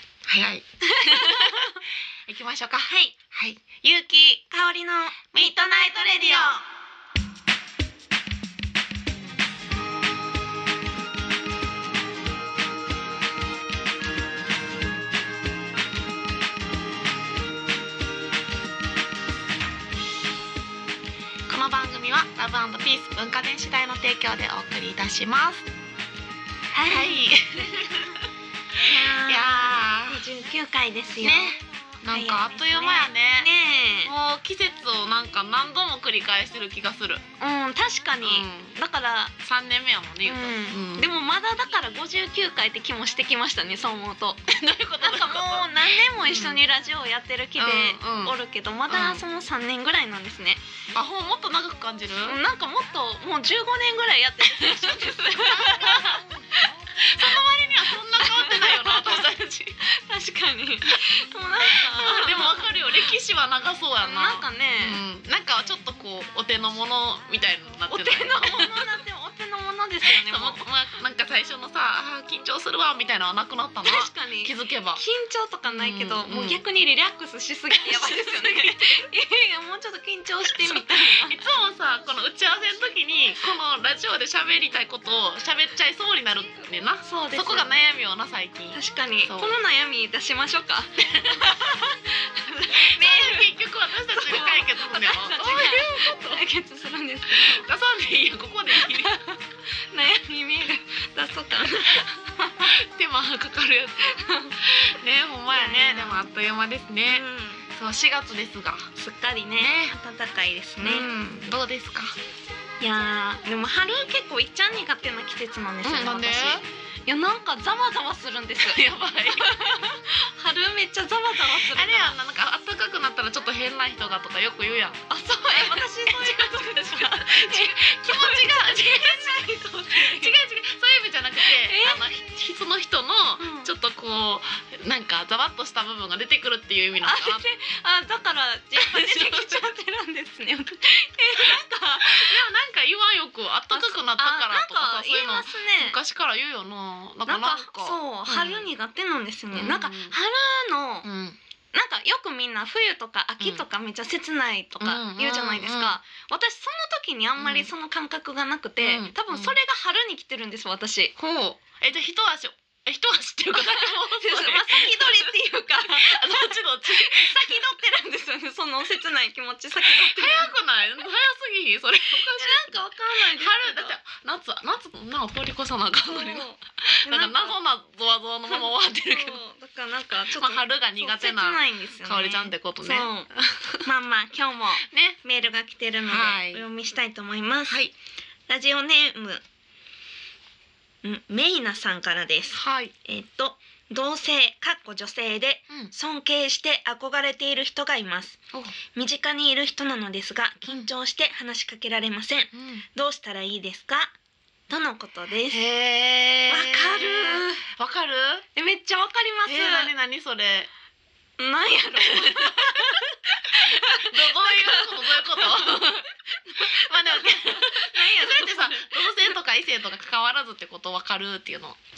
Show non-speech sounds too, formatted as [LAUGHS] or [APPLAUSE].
早い。 [LAUGHS] 行きましょうか。はい。はい。ゆうき香りのミッドナイトレディオ。この番組はラブピース文化電子代の提供でお送りいたします。は。はいい。いいややー。五ー。十九回ですよ。ね。なんかあっという間やね。ねもう季節をなんか何度も繰り返してる気がする。え。うん、確かに。だから。三年目やもんね。ゆううたんうんでもまだだから59回って気もしてきましたねそう思うとどういうことなんかもう何年も一緒にラジオをやってる気でうんうんおるけどまだその3年ぐらいなんですね、あほんもっと長く感じる。うんなんかもっともう15年ぐらいやってる気がします周りにはそんな変わってないよな私 [LAUGHS] たち。確かにでもなんかでもわかるよ歴史は長そうやな。なんかね、うんなんかちょっとこうお手の物みたいになっおて手たよのね物だってお手の物ですよね。そうもまうまなんか最初のさあー緊張するわみたいなのはな [LAUGHS] くなったな確かに気緊づけば張とかないけど、うんもう逆にリラックスしすぎてやばいです [LAUGHS] よね。いやいやもうちょっと緊張してみたいいつもさこの打ち合わせの時にこのラジオで喋りたいことを喋っちゃいそうになるねんなな。そうそこが悩みよな最近確かにそこうの悩み出しましょうか。メール結局私たちが解決するのよ私たちがそういう解決するんですけ出さんでいいよここでいいど悩みメール出そうかな。手間かかるやつ [LAUGHS] ねほんまやねいやいやでもあっという間ですねそう4月ですがすっかりねね暖かいですね。うんどうですかいやーでも春結構いっちゃん苦手な季節なんですよね。私いやなんかざわざわするんです。やばい春めっちゃざわざわする [LAUGHS] あれやんななんか暖かくなったらちょっと変な人がとかよく言うやんあそうえ私そういうことです [LAUGHS] か気持ちが違う違う違う違うそういう意味じゃなくてあのひその人のうんちょっとこうなんかざわっとした部分が出てくるっていう意味なのかなああだからやっぱ出てきちゃってるんです [LAUGHS] ねえなんかでもなんか言わんよくあったかくなったからとかさあなんかそう言いいうのますね昔から言うよななんなかんなかんかそう春苦手なんですよね、うんなんか春の、うんなんかよくみんな冬とか秋とかめっちゃ切ないとか言うじゃないですか、うんうんうんうん私その時にあんまりその感覚がなくて、うん多分それが春に来てるんです私、ほうえじゃあ一足え一足っていうか [LAUGHS] [LAUGHS] まあ先取りっていうかあどっちどっち先取ってるんですよねその切ない気持ち先取って早るくない早すぎひんそれおかしなんかわかんないいです春けだどって夏は夏なんか通り越さなあかんのになそうなんか謎なゾワゾワのまま終わってるけどそうだからなんかちょっまと、あ春が苦手そう切ないんですよね香りちゃんってことねそうまあまあ今日もねメールが来てるので、はいお読みしたいと思います、はいラジオネームんメイナさんからですはいえっと同性かっこ女性でうん尊敬して憧れている人がいます身近にいる人なのですが緊張して話しかけられませんどうしたらいいですかとのことですへえわかるわかるえめっちゃわかります、えー、なになにそれなんやろどどういうことどういう [LAUGHS] ことまあでもなんやそれってさ同性とか異性とか関わらずってことわかるっていうの